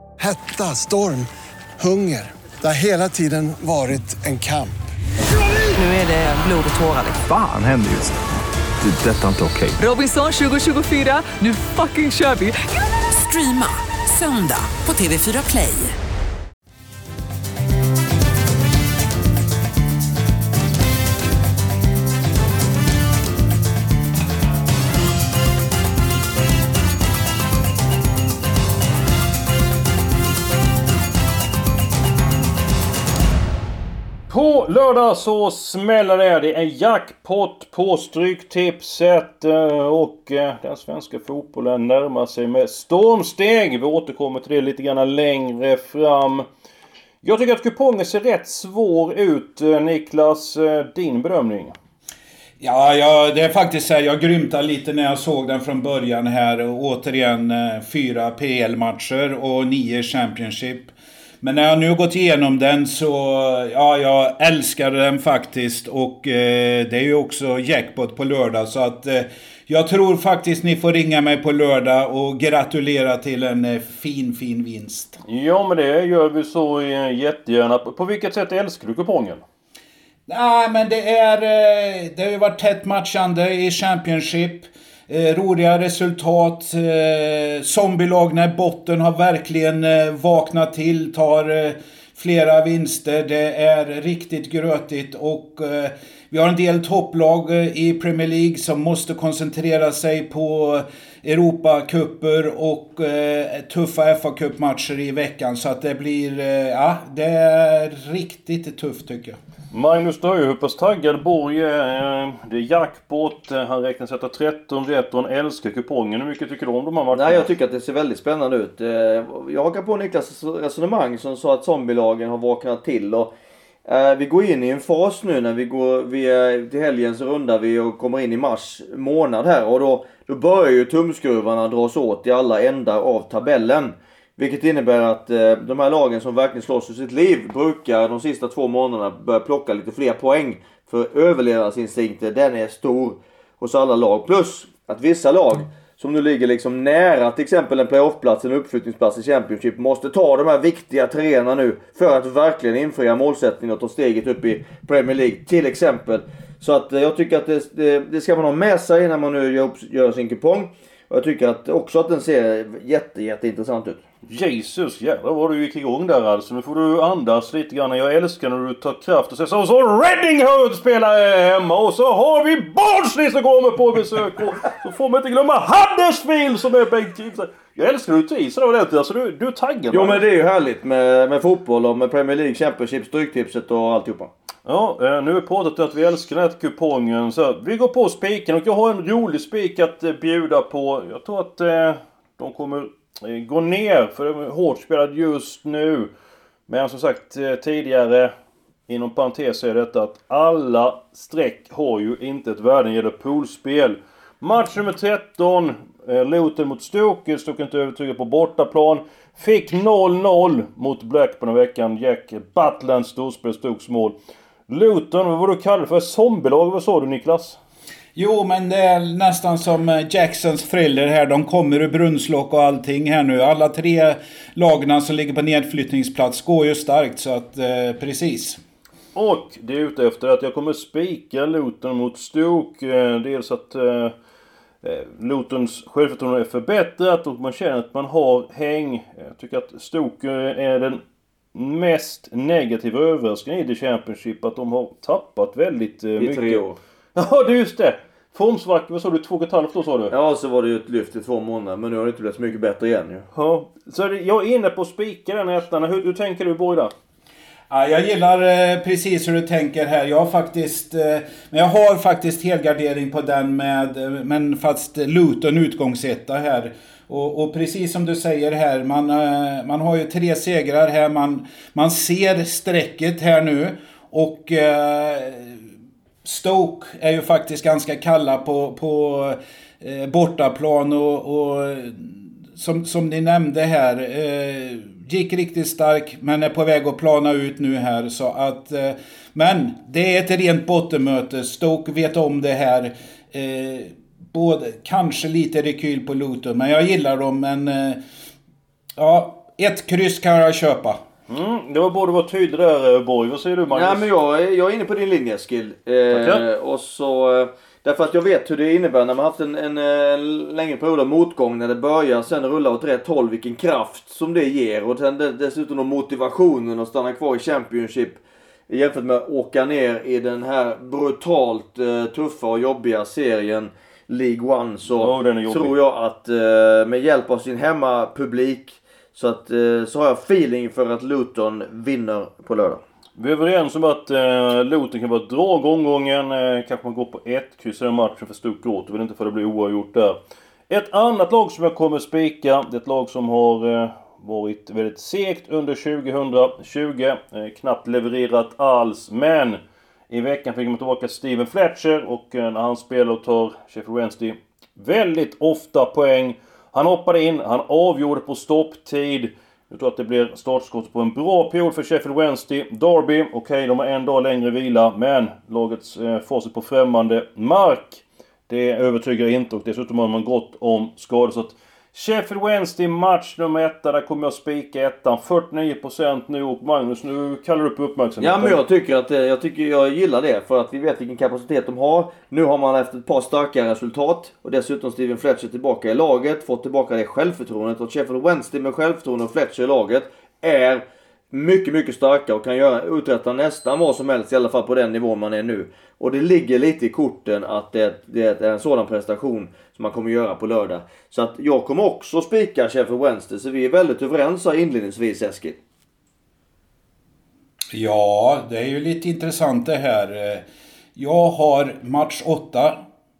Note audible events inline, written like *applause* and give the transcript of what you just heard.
Hetta, storm, hunger. Det har hela tiden varit en kamp. Nu är det blod och tårar. Fan händer just nu. Det. är Detta är inte okej. Robinson 2024, nu fucking kör vi! Streama söndag på TV4 Play. På lördag så smäller det. Det är jackpot på Stryktipset eh, och eh, den svenska fotbollen närmar sig med stormsteg. Vi återkommer till det lite grann längre fram. Jag tycker att kupongen ser rätt svår ut. Eh, Niklas, din bedömning? Ja, ja, det är faktiskt så här, jag grymtade lite när jag såg den från början här. Återigen fyra PL-matcher och nio Championship. Men när jag nu gått igenom den så, ja, jag älskar den faktiskt. Och eh, det är ju också jackpot på lördag så att eh, jag tror faktiskt ni får ringa mig på lördag och gratulera till en eh, fin, fin vinst. Ja, men det gör vi så eh, jättegärna. På vilket sätt älskar du kupongen? Nej, men det är... Eh, det har ju varit tätt matchande i Championship. Eh, roliga resultat. Eh, zombielagna i botten har verkligen eh, vaknat till. Tar eh, flera vinster. Det är riktigt grötigt och eh, vi har en del topplag eh, i Premier League som måste koncentrera sig på Europacupper och eh, tuffa fa Cup-matcher i veckan. Så att det blir, eh, ja, det är riktigt tufft tycker jag. Magnus, du hur pass taggad Borg är. Eh, det är jackpot, han räknar sätta 13 rätt och han älskar kupongen. Hur mycket tycker du om de här matcherna? Nej, jag tycker att det ser väldigt spännande ut. Eh, jag hakar på Niklas resonemang som sa att zombielagen har vaknat till. Och, eh, vi går in i en fas nu när vi går, vi är, till helgen så rundar vi och kommer in i mars månad här. Och då, då börjar ju tumskruvarna dras åt i alla ändar av tabellen. Vilket innebär att eh, de här lagen som verkligen slåss för sitt liv brukar de sista två månaderna börja plocka lite fler poäng. För överlevnadsinstinkten den är stor hos alla lag. Plus att vissa lag som nu ligger liksom nära till exempel en playoffplats, en uppflyttningsplats i Championship måste ta de här viktiga treorna nu för att verkligen infria målsättningen och ta steget upp i Premier League till exempel. Så att eh, jag tycker att det, det, det ska man ha med sig när man nu gör, gör sin kupong. Och jag tycker att också att den ser jätte, jätteintressant ut. Jesus jävlar vad du gick igång där alltså. Nu får du andas lite grann. Jag älskar när du tar kraft och säger så. Så Reading Hood spelar hemma och så har vi Barnsley som kommer på besök. Och så får man inte glömma Huddersfield som är Bengt Kihlstedt. Jag älskar hur du tar i sådär ordentligt. Alltså du, du är taggad. Jo men det är ju härligt med, med fotboll och med Premier League, Championship, Stryktipset och alltihopa. Ja, eh, nu är pratat att vi älskar den här kupongen. Så vi går på spiken och jag har en rolig spik att eh, bjuda på. Jag tror att eh, de kommer Eh, gå ner för de är hårt spelad just nu. Men som sagt eh, tidigare Inom parentes är detta att alla streck har ju inte ett värde när det gäller poolspel. Match nummer 13. Eh, Loten mot Stoke. Stoke inte övertygad på bortaplan. Fick 0-0 mot Blackburn i veckan. Jack Butlands storspel Stokes mål. Luton, vad var du kallade för? Zombielag, vad sa du Niklas? Jo, men det är nästan som eh, Jacksons thriller här. De kommer ur brunnslock och allting här nu. Alla tre lagna som ligger på nedflyttningsplats går ju starkt, så att eh, precis. Och det är ute efter att jag kommer spika Luton mot Stoke. Eh, dels att eh, eh, Lutons självförtroende är förbättrat och man känner att man har häng. Jag tycker att Stoke är den mest negativa överraskningen i The Championship. Att de har tappat väldigt eh, mycket. I tre år. *laughs* Ja, det just det! Formsvacka, vad sa du? Två och ett halvt år sa du? Ja, så var det ju ett lyft i två månader. Men nu har det inte blivit så mycket bättre igen ju. Ja. Så jag är inne på att spika den ettan. Hur, hur tänker du Borg Ja, jag gillar eh, precis hur du tänker här. Jag har faktiskt, eh, men jag har faktiskt helgardering på den med, eh, men fast Luton utgångsetta här. Och, och, precis som du säger här, man, man har ju tre segrar här. Man, man ser strecket här nu. Och eh, Stoke är ju faktiskt ganska kalla på, på eh, bortaplan och, och som, som ni nämnde här. Eh, gick riktigt stark men är på väg att plana ut nu här. Så att, eh, men det är ett rent bottenmöte. Stoke vet om det här. Eh, både, kanske lite rekyl på Luton, men jag gillar dem. Men eh, ja, ett kryss kan jag köpa. Mm, det var borde vara tydlig där Borg. Vad säger du Magnus? Nej men jag, är- jag är inne på din linje Eskil. Eh, och så, eh, därför att jag vet hur det innebär när man haft en, en, en längre period av motgång när det börjar sen rulla åt rätt håll. Vilken kraft som det ger och sen dessutom då motivationen att stanna kvar i Championship. Jämfört med att åka ner i den här brutalt eh, tuffa och jobbiga serien League One så jobbig. tror jag att eh, med hjälp av sin hemmapublik så, att, eh, så har jag feeling för att Luton vinner på lördag. Vi är överens om att eh, Luton kan vara ett drag omgången. Eh, kanske man går på ett kryss i den matchen för Stoke Gråt. vill inte för det blir oavgjort där. Ett annat lag som jag kommer spika. Det är ett lag som har eh, varit väldigt segt under 2020. Eh, knappt levererat alls. Men i veckan fick man tillbaka Steven Fletcher och eh, när han spelar och tar Sheffield Wednesday väldigt ofta poäng. Han hoppade in, han avgjorde på stopptid. Jag tror att det blir startskott på en bra period för Sheffield Wednesday. Derby, okej de har en dag längre vila, men lagets eh, facit på främmande mark. Det övertygar inte och dessutom har man gott om skador. Så att Sheffield Wednesday match nummer ett, där kommer jag spika ettan. 49% nu och Magnus, nu kallar du upp uppmärksamheten. Ja men jag tycker att eh, jag, tycker jag gillar det för att vi vet vilken kapacitet de har. Nu har man efter ett par starka resultat och dessutom Steven Fletcher tillbaka i laget. Fått tillbaka det självförtroendet och Sheffield Wednesday med självförtroende och Fletcher i laget är mycket, mycket starka och kan göra, uträtta nästan vad som helst i alla fall på den nivå man är nu. Och det ligger lite i korten att det, det är en sådan prestation som man kommer göra på lördag. Så att jag kommer också spika Sheffield Wednesday så vi är väldigt överens här inledningsvis Eskil. Ja, det är ju lite intressant det här. Jag har match 8.